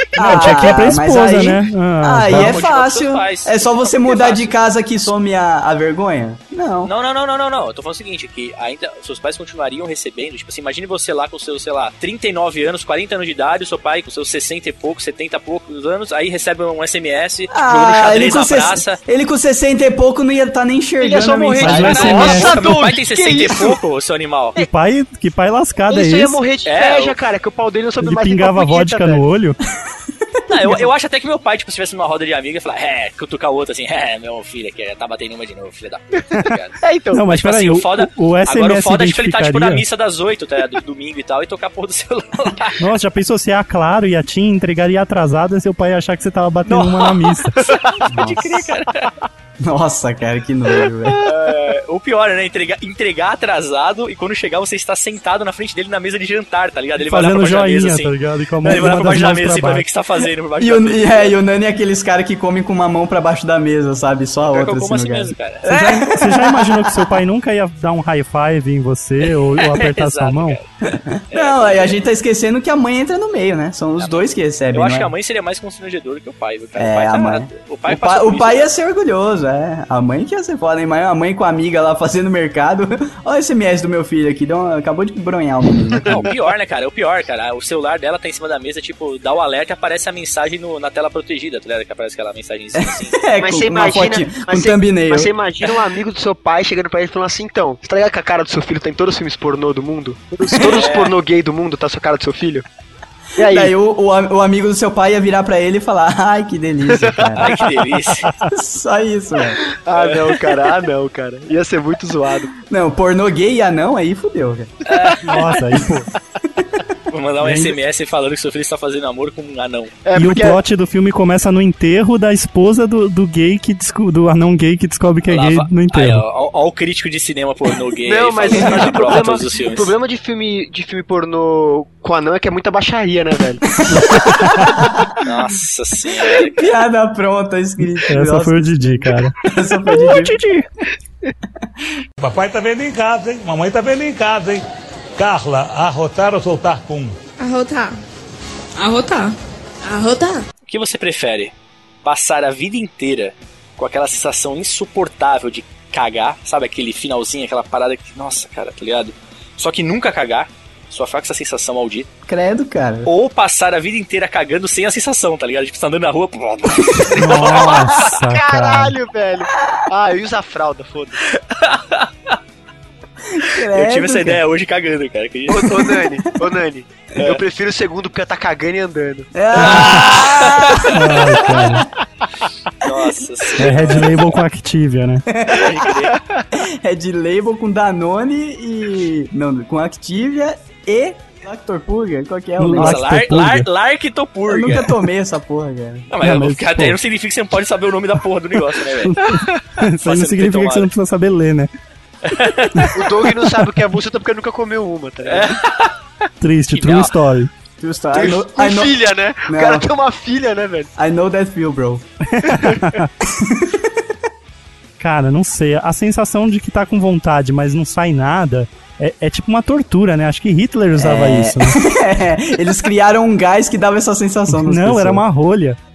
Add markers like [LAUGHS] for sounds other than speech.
Não, tinha que ir pra Ah, mas esposa, [LAUGHS] aí- né? Ah, aí tá. é Continua fácil. com seus pais. É só você Porque é mudar fácil. de casa que some a, a vergonha? Não. Não, não, não, não, não, não. Eu tô falando o seguinte, que ainda seus pais continuariam recebendo, tipo assim, imagine você lá com seus, sei lá, 39 anos, 40 anos de idade, o seu pai com seus 60 e pouco, 70 e poucos anos, aí recebe um SMS, jogando Ah, Ah, ele xadrez com, na ses- praça. ele com 60 e pouco não ia estar nem enxergando. Ele ia só a morrer Mas mensagem. vai Caralho, ser Nossa, nossa, meu pai Doug, tem 60 e que isso? pouco, seu animal. Que pai, que pai lascado é Ele só ia esse? morrer de É, inveja, eu- cara, que o pau dele não soube Ele mais nem pingava pra punheta, vodka no velho. olho? Não, eu, eu acho até que meu pai, tipo, se estivesse numa roda de amigo, ia falar, é, cutucar o outro assim, [LAUGHS] é, meu filho aqui, tá batendo uma de novo, filho da puta, tá [LAUGHS] ligado? É, então. Não, mas Tipo assim, peraí, o o, foda, o, o SMS agora o foda é tipo, ele tá tipo na identificaria... missa das 8, tá, do domingo e tal, e tocar a porra do [LAUGHS] celular. Nossa, já pensou se a Claro e a Tim entregaria atrasada e seu pai ia achar que você tava batendo uma na missa? Pode crer, cara. Nossa, cara, que nojo, velho. Ou pior, né? Entregar, entregar atrasado e quando chegar você está sentado na frente dele na mesa de jantar, tá ligado? Ele vai olhar pra baixo Fazendo da joinha, mesa assim. tá ligado? E com a Não, mão ele vai olhar pra uma baixo das da mãos mesa pra assim pra ver o baixo. que você tá fazendo por baixo E da o, mesa. e é, e o Nani é aqueles caras que comem com uma mão pra baixo da mesa, sabe? Só a Pior que outra, eu como assim, no assim lugar. mesmo, cara. Você já, você já imaginou que seu pai nunca ia dar um high five em você ou, [LAUGHS] ou apertar sua Exato, mão? cara. Não, É, aí a gente tá esquecendo que a mãe entra no meio, né? São os dois que recebem, Eu acho não que é? a mãe seria mais constrangedora que o pai. viu, cara? É, o pai a tá- mãe. O pai, o, pa- passa o por pai isso. né? ia ser orgulhoso, é. A mãe que ia ser foda, hein? Mas A mãe com a amiga lá fazendo mercado. [LAUGHS] Olha o SMS do meu filho aqui, deu uma- acabou de bronhar o menino. Não, o pior, né, cara? É o pior, cara. O celular dela tá em cima da mesa, tipo, dá o alerta e aparece a mensagem no- na tela protegida, tá ligado? Que aparece aquela mensagenzinha assim. [LAUGHS] É, Mas com você uma imagina, fotinha, mas um você- thumbnail. Mas você imagina um amigo do seu pai chegando pra ele e falando assim, então, você tá ligado que a cara do seu filho tá em todos os filmes pornô [LAUGHS] do mundo? Todos, todos os pornô gay do mundo tá a sua cara do seu filho? E aí? É. Daí o, o, am- o amigo do seu pai ia virar pra ele e falar, [LAUGHS] ai, que delícia, cara. [LAUGHS] Ai, que [LAUGHS] delícia. Só isso, velho. Ah não, cara, ah não, cara. Ia ser muito zoado. Não, pornô gay e anão, aí fudeu, cara. [LAUGHS] Nossa, aí, pô. Vou mandar um E ainda- SMS falando que seu filho está fazendo amor com um anão. É, e o porque plot do filme começa no enterro da esposa do, do gay que desco- do anão gay que descobre que é Lá gay va- no Aí, enterro. ó, ó, ó o crítico de cinema pornô gay. Não, aí mas, falando mas de prova o, problema, todos os o filmes. problema de filme, de filme pornô com anão é que é muita baixaria, né, velho? Nossa senhora. Piada pronta escrita. Essa Nossa, foi o Didi, cara. essa foi [LAUGHS] de jeito. Papai tá vendo em casa, hein? Mamãe tá vendo em casa, hein? Carla, arrotar ou soltar pum? Arrotar. Arrotar. Arrotar. O que você prefere? Passar a vida inteira com aquela sensação insuportável de cagar, sabe? Aquele finalzinho, aquela parada que, nossa, cara, tá ligado? Só que nunca cagar, só fica com essa sensação maldita. Credo, cara. Ou passar a vida inteira cagando sem a sensação, tá ligado? Tipo, você tá andando na rua. Nossa, cara. [LAUGHS] Caralho, velho. Ah, eu uso a fralda, foda-se. eu tive Credo, essa ideia hoje cagando, cara. que- Ô, ô, Nani, ô, Nani. É. Eu prefiro o segundo porque ela tá cagando e andando. Ah! Ai, cara. Nossa É senhora. Red Label com [LAUGHS] Activia, né? É de label com Danone e. Não, com Activia e. Lactor Purga? Qual que é o Nossa, negócio? Nossa, lar, lar, Larctopurga. Eu Larctopurga. nunca É, tomei essa porra, cara. Não, mas, Não, mas, cara, pô. não significa que você não pode saber o nome da porra do negócio, né, velho? Isso aí Mas você não não tem significa que você tomada. não precisa saber ler, né? O Doug não sabe o que é buceta porque nunca comeu uma, tá ligado? Triste, Que true merda. story. True story. I know, Com I know, filha, né? Não. O cara tem uma filha, né, velho? I know that feel, bro. Cara, não sei. A sensação de que tá com vontade, mas não sai nada, é, é tipo uma tortura, né? Acho que Hitler usava É. [LAUGHS] isso. Né? É, eles criaram um gás que dava essa sensação nas Não, era pessoas. uma rolha.